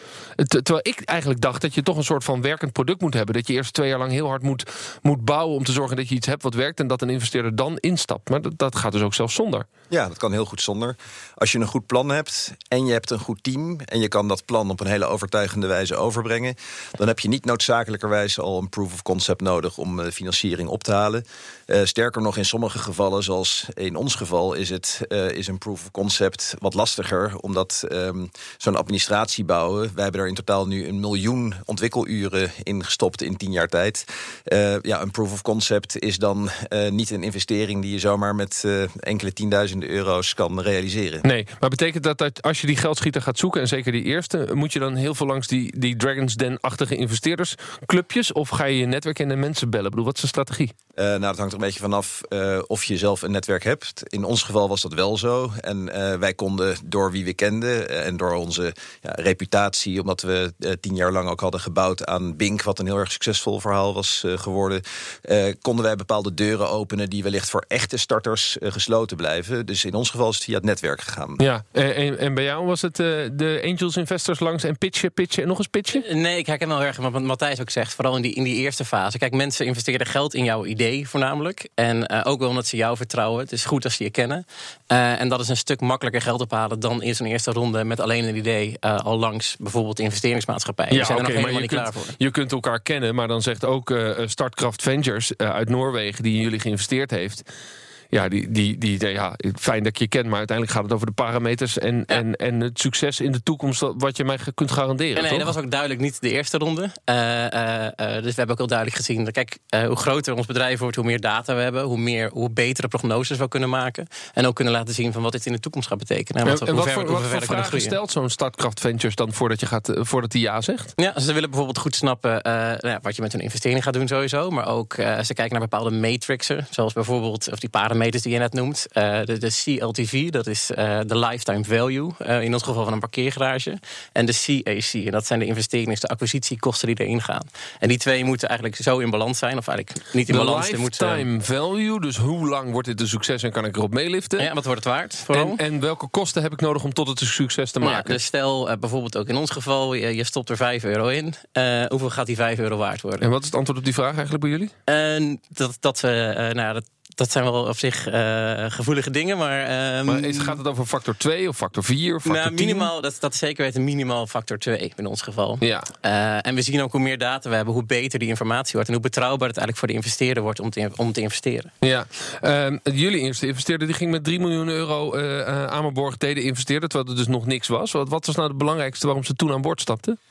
Terwijl ik eigenlijk dacht dat je toch een soort van werkend product moet hebben. Dat je eerst twee jaar lang heel hard moet, moet bouwen om te zorgen dat je iets hebt wat werkt. En dat een investeerder dan instapt. Maar dat, gaat dus ook zelfs zonder. Ja, dat kan heel goed zonder. Als je een goed plan hebt en je hebt een goed team. en je kan dat plan op een hele overtuigende wijze overbrengen. dan heb je niet noodzakelijkerwijs al een proof of concept nodig om uh, financiering op te halen. Uh, sterker nog, in sommige gevallen, zoals in ons geval, is, het, uh, is een proof of concept wat lastiger. Omdat um, zo'n administratie bouwen. Wij hebben er in totaal nu een miljoen ontwikkeluren in gestopt in tien jaar tijd. Uh, ja, een proof of concept is dan uh, niet een investering die je zomaar met uh, enkele tienduizenden euro's kan realiseren. Nee, maar betekent dat dat als je die geldschieter gaat zoeken, en zeker die eerste, moet je dan heel veel langs die, die Dragons Den-achtige investeerdersclubjes? Of ga je je netwerk en de mensen bellen? Ik bedoel, wat is de strategie? nou, dat hangt er een beetje vanaf of je zelf een netwerk hebt. In ons geval was dat wel zo. En wij konden door wie we kenden en door onze ja, reputatie, omdat we eh, tien jaar lang ook hadden gebouwd aan Bink, wat een heel erg succesvol verhaal was eh, geworden, eh, konden wij bepaalde deuren openen die wellicht voor echte starters gesloten blijven. Dus in ons geval is het via het netwerk gegaan. Ja, en, en- bij jou was het eh, de angels investors langs en pitchen, pitchen en nog eens pitchen? Nee, ik herken wel erg wat Matthijs ook zegt. Vooral in die, in die eerste fase. Kijk, mensen investeren geld in jouw idee voornamelijk. En eh, ook wel omdat ze jou vertrouwen. Het is goed als ze je kennen. Eh, en dat is een stuk makkelijker geld ophalen dan in zo'n eerste ronde met alleen een idee eh, al langs bijvoorbeeld de investeringsmaatschappij. Die zijn er nog helemaal je niet kunt, klaar voor. je kunt elkaar kennen, maar dan zegt ook Startkraft Ventures uit Noorwegen, die in jullie geïnvesteerd heeft. Ja, die, die, die, ja, fijn dat je je kent, maar uiteindelijk gaat het over de parameters en, en, en het succes in de toekomst wat je mij kunt garanderen. Nee, nee, toch? dat was ook duidelijk niet de eerste ronde. Eh, eh, eh, dus we hebben ook heel duidelijk gezien. dat, Kijk, hoe groter ons bedrijf wordt, hoe meer data we hebben, hoe, meer, hoe betere prognoses we kunnen maken. En ook kunnen laten zien van wat dit in de toekomst gaat betekenen. En wat, we- en hoe wat ver, voor, wat voor vragen stelt zo'n Startkraft Ventures dan voordat, je gaat, voordat hij ja zegt? Ja, ze willen bijvoorbeeld goed snappen nou wat je met hun investering gaat doen sowieso. Maar ook ze kijken naar bepaalde matrixen. Zoals bijvoorbeeld of die parameters die je net noemt. Eh, de, de CLTV, dat is eh, de lifetime value. eh, in ons geval van een parkeergarage. En de CAC, en dat zijn de investerings- de acquisitiekosten die erin gaan. En die twee moeten eigenlijk zo in balans zijn. Of eigenlijk niet in De balans. moeten- lifetime value, dus hoe lang wordt dit een succes en kan ik erop meeliften? ja, wat wordt het waard? Vooral? en, en welke kosten heb ik nodig om tot het een succes te Ja, maken? dus stel bijvoorbeeld ook in ons geval, je, je stopt er 5 euro in. Hoeveel gaat die 5 euro waard worden? En wat is het antwoord op die vraag eigenlijk bij jullie? En dat, dat, nou, ja, dat, dat zijn wel op zich eh, gevoelige dingen, maar... ehm, Maar is, gaat het over factor 2 of factor 4 of factor nou, 10? minimaal, dat, dat is zeker weten minimaal factor 2 in ons geval. Ja. Eh, en we zien ook hoe meer data we hebben, hoe beter die informatie wordt. En hoe betrouwbaar het eigenlijk voor de investeerder wordt om te, om te investeren. Ja, Ehm, jullie eerste investeerder die ging met 3 miljoen euro eh eh, Amerborg deden investeren, terwijl er dus nog niks was. Wat, wat was nou het belangrijkste waarom ze toen aan boord stapten?